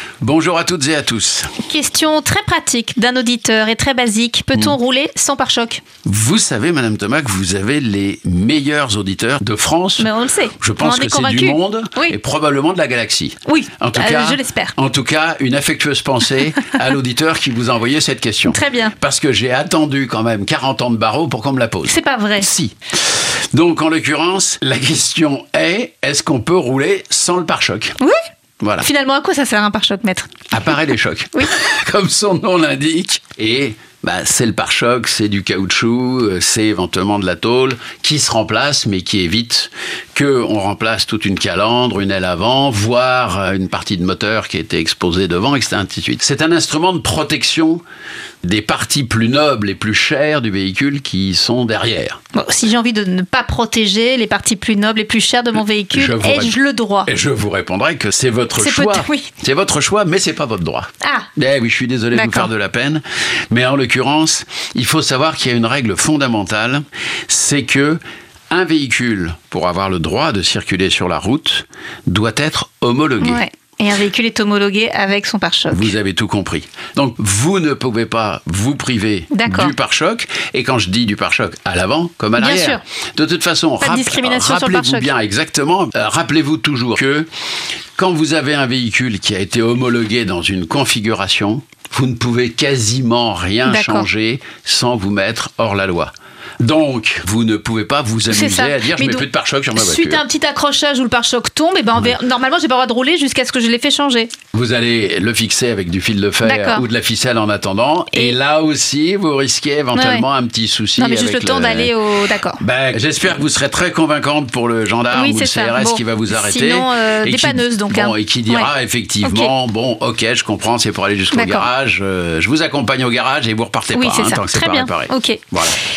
Bonjour à toutes et à tous. Question très pratique d'un auditeur et très basique. Peut-on Hmm. rouler sans pare-choc Vous savez, Madame Thomas, que vous avez les meilleurs auditeurs de France. Mais on le sait. Je On pense en est que c'est convaincu. du monde Oui. et probablement de la galaxie. Oui, En tout euh, cas, je l'espère. En tout cas, une affectueuse pensée à l'auditeur qui vous a envoyé cette question. Très bien. Parce que j'ai attendu quand même 40 ans de barreau pour qu'on me la pose. C'est pas vrai. Si. Donc, en l'occurrence, la question est est-ce qu'on peut rouler sans le pare-choc Oui Voilà. Finalement, à quoi ça sert un pare-choc, Maître apparaît les chocs. Oui. Comme son nom l'indique. Et bah, c'est le pare-choc, c'est du caoutchouc, euh, c'est éventuellement de la tôle qui se remplace, mais qui évite que on remplace toute une calandre, une aile avant, voire euh, une partie de moteur qui était exposée devant, etc. ainsi de suite. C'est un instrument de protection des parties plus nobles et plus chères du véhicule qui sont derrière. Bon, Si j'ai envie de ne pas protéger les parties plus nobles et plus chères de mon Je véhicule, vous ai-je réponds. le droit Et je vous répondrai que c'est votre C'est choix. peut-être- oui. C'est votre choix, mais c'est pas votre droit. Ah. Eh oui, je suis désolé de vous D'accord. faire de la peine, mais en l'occurrence, il faut savoir qu'il y a une règle fondamentale, c'est que un véhicule, pour avoir le droit de circuler sur la route, doit être homologué. Ouais. Et un véhicule est homologué avec son pare-choc. Vous avez tout compris. Donc, vous ne pouvez pas vous priver D'accord. du pare-choc. Et quand je dis du pare-choc, à l'avant comme à Bien l'arrière. De toute façon, Pas de discrimination sur le rappelez-vous pare-choc. bien exactement, euh, rappelez-vous toujours que quand vous avez un véhicule qui a été homologué dans une configuration, vous ne pouvez quasiment rien D'accord. changer sans vous mettre hors la loi. Donc, vous ne pouvez pas vous C'est amuser ça. à dire je Mais mets donc, plus de pare-choc sur ma voiture. Suite à un petit accrochage où le pare-choc tombe, et ben, on verra- normalement, j'ai pas le droit de rouler jusqu'à ce que je l'ai fait changer. Vous allez le fixer avec du fil de fer D'accord. ou de la ficelle en attendant. Et, Et- là aussi, vous risquez éventuellement un petit souci. non, mais juste le avec temps d'aller au. D'accord. Ben, J'espère que vous serez très convaincante pour le gendarme Oui, ou le c'est ça. CRS Bon, qui va vous arrêter. sinon, euh, Et qui- dépanneuse, donc, Bon, hein. Et qui dira effectivement, bon, ok, je comprends, c'est pour aller jusqu'au D'accord. garage. euh, je vous accompagne au garage et vous repartez Oui, pas c'est hein, ça. tant que c'est Très pas bien. réparé. Ok. Voilà.